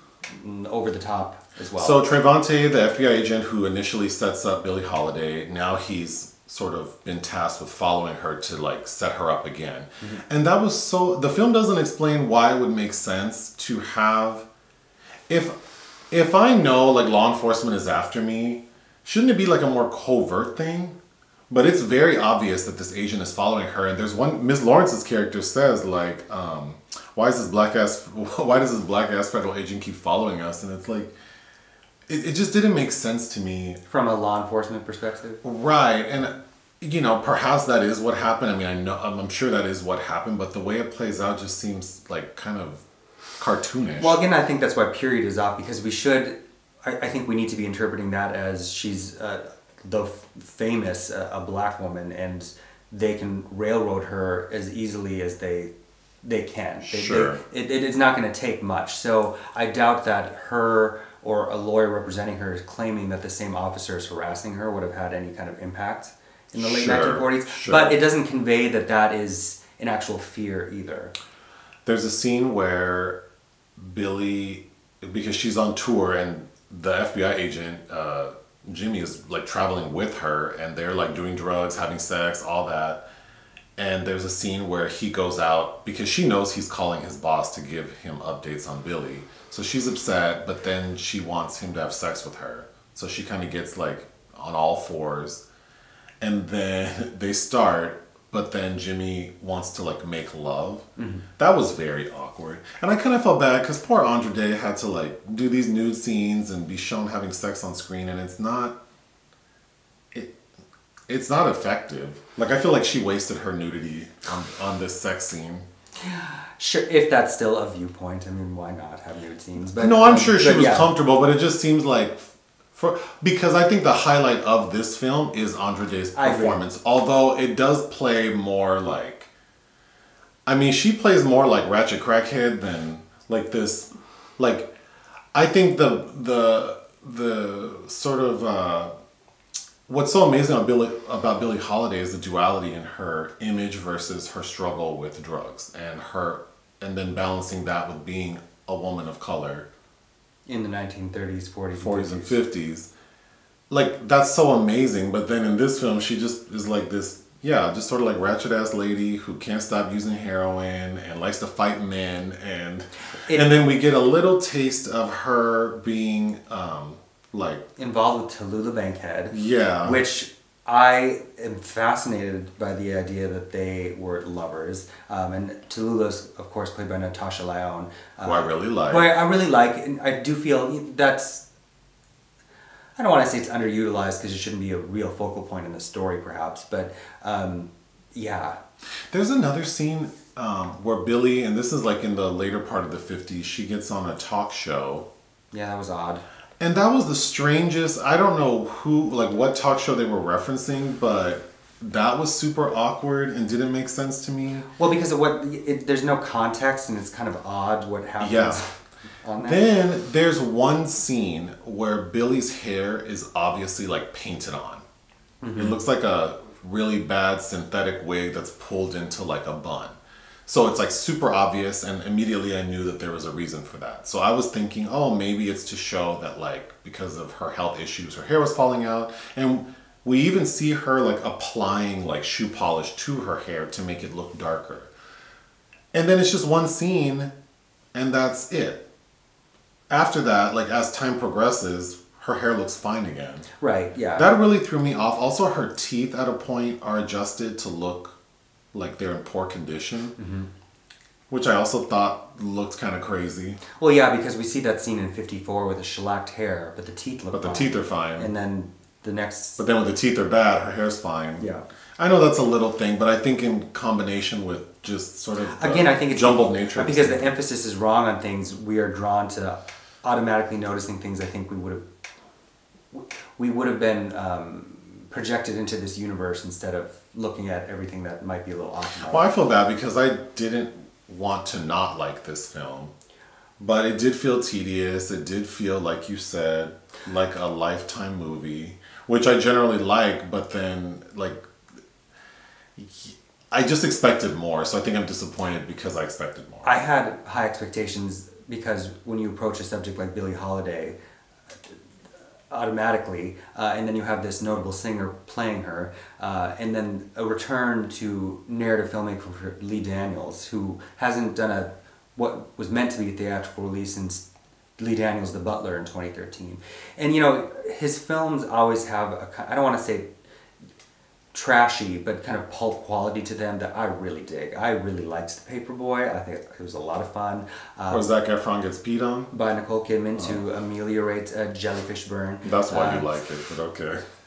over the top as well. So Trevante, the FBI agent who initially sets up Billie Holiday, now he's sort of been tasked with following her to like set her up again. And that was so the film doesn't explain why it would make sense to have if if I know like law enforcement is after me, shouldn't it be like a more covert thing? But it's very obvious that this agent is following her, and there's one Miss Lawrence's character says like, um, "Why is this black ass? Why does this black ass federal agent keep following us?" And it's like, it, it just didn't make sense to me. from a law enforcement perspective. Right, and you know, perhaps that is what happened. I mean, I know, I'm, I'm sure that is what happened, but the way it plays out just seems like kind of cartoonish. Well, again, I think that's why period is off because we should. I, I think we need to be interpreting that as she's uh, the f- famous uh, a black woman, and they can railroad her as easily as they they can. They, Sure. They, it, it is not going to take much. So I doubt that her or a lawyer representing her is claiming that the same officer is harassing her would have had any kind of impact in the late Sure, 1940s. sure. But it doesn't convey that that is an actual fear either. There's a scene where Billie, because she's on tour and the FBI agent, uh, Jimmy, is like traveling with her and they're like doing drugs, having sex, all that. And there's a scene where he goes out because she knows he's calling his boss to give him updates on Billie. So she's upset, but then she wants him to have sex with her. So she kind of gets like on all fours. And then they start, but then Jimmy wants to like make love. Mm-hmm. That was very awkward. And I kind of felt bad because poor Andra Day had to like do these nude scenes and be shown having sex on screen, and it's not. It, it's not effective. Like I feel like she wasted her nudity on, on this sex scene. Sure, if that's still a viewpoint, I mean, why not have nude scenes? But no, I'm um, sure she was yeah. comfortable, but it just seems like for because I think the highlight of this film is Andra's I agree. performance. Although it does play more like I mean, she plays more like Ratchet Crackhead than like this like I think the the the sort of uh what's so amazing about Billie, about Billie Holiday is the duality in her image versus her struggle with drugs and her and then balancing that with being a woman of color in the 1930s, 40s, 40s and 50s like that's so amazing but then in this film she just is like this yeah just sort of like ratchet ass lady who can't stop using heroin and likes to fight men and It- and then we get a little taste of her being um like involved with Tallulah Bankhead. Yeah. Which I am fascinated by the idea that they were lovers. Um, and Tallulah's, of course, played by Natasha Lyonne. Uh, who I really like who I, I really like, and I do feel that's. I don't want to say it's underutilized because it shouldn't be a real focal point in the story, perhaps, but um, yeah, There's another scene um, where Billie, and this is like in the later part of the 50s, she gets on a talk show. yeah, that was odd. And that was the strangest. I don't know who, like what talk show they were referencing, but that was super awkward and didn't make sense to me. Well, because of what it, there's no context, and it's kind of odd what happens Yeah. Then there's one scene where Billie's hair is obviously like painted on. It mm-hmm. looks like a really bad synthetic wig that's pulled into like a bun. So it's like super obvious, and immediately I knew that there was a reason for that. So I was thinking, oh, maybe it's to show that like because of her health issues, her hair was falling out, and we even see her like applying like shoe polish to her hair to make it look darker. And then it's just one scene, and that's it. After that, like as time progresses, her hair looks fine again. right? Yeah. That really threw me off. Also, her teeth at a point are adjusted to look like they're in poor condition, which I also thought looked kind of crazy. Well, yeah, because we see that scene in '54 with the shellacked hair, but the teeth look. But the teeth are fine. And then the next. but then when the teeth are bad, her hair's fine. Yeah. I know that's a little thing, but I think in combination with just sort of Again, I think it's jumbled nature. because the the emphasis is wrong on things. We are drawn to automatically noticing things. I think we would have we would have been um, projected into this universe instead of looking at everything that might be a little off. Well, I feel bad because I didn't want to not like this film, but it did feel tedious. It did feel, like you said, like a lifetime movie, which I generally like, but then, like, I just expected more. So I think I'm disappointed because I expected more. I had high expectations because when you approach a subject like Billie Holiday, automatically, uh, and then you have this notable singer playing her, uh, and then a return to narrative filmmaker for Lee Daniels, who hasn't done a what was meant to be a theatrical release since Lee Daniels The Butler in 2013. And you know, his films always have a I don't want to say trashy, but kind of pulp quality to them that I really dig. I really liked The Paperboy. I think it was a lot of fun. Uh, Or Zac Efron gets peed on? by Nicole Kidman to ameliorate a jellyfish burn. That's why Uh, you like it, but okay.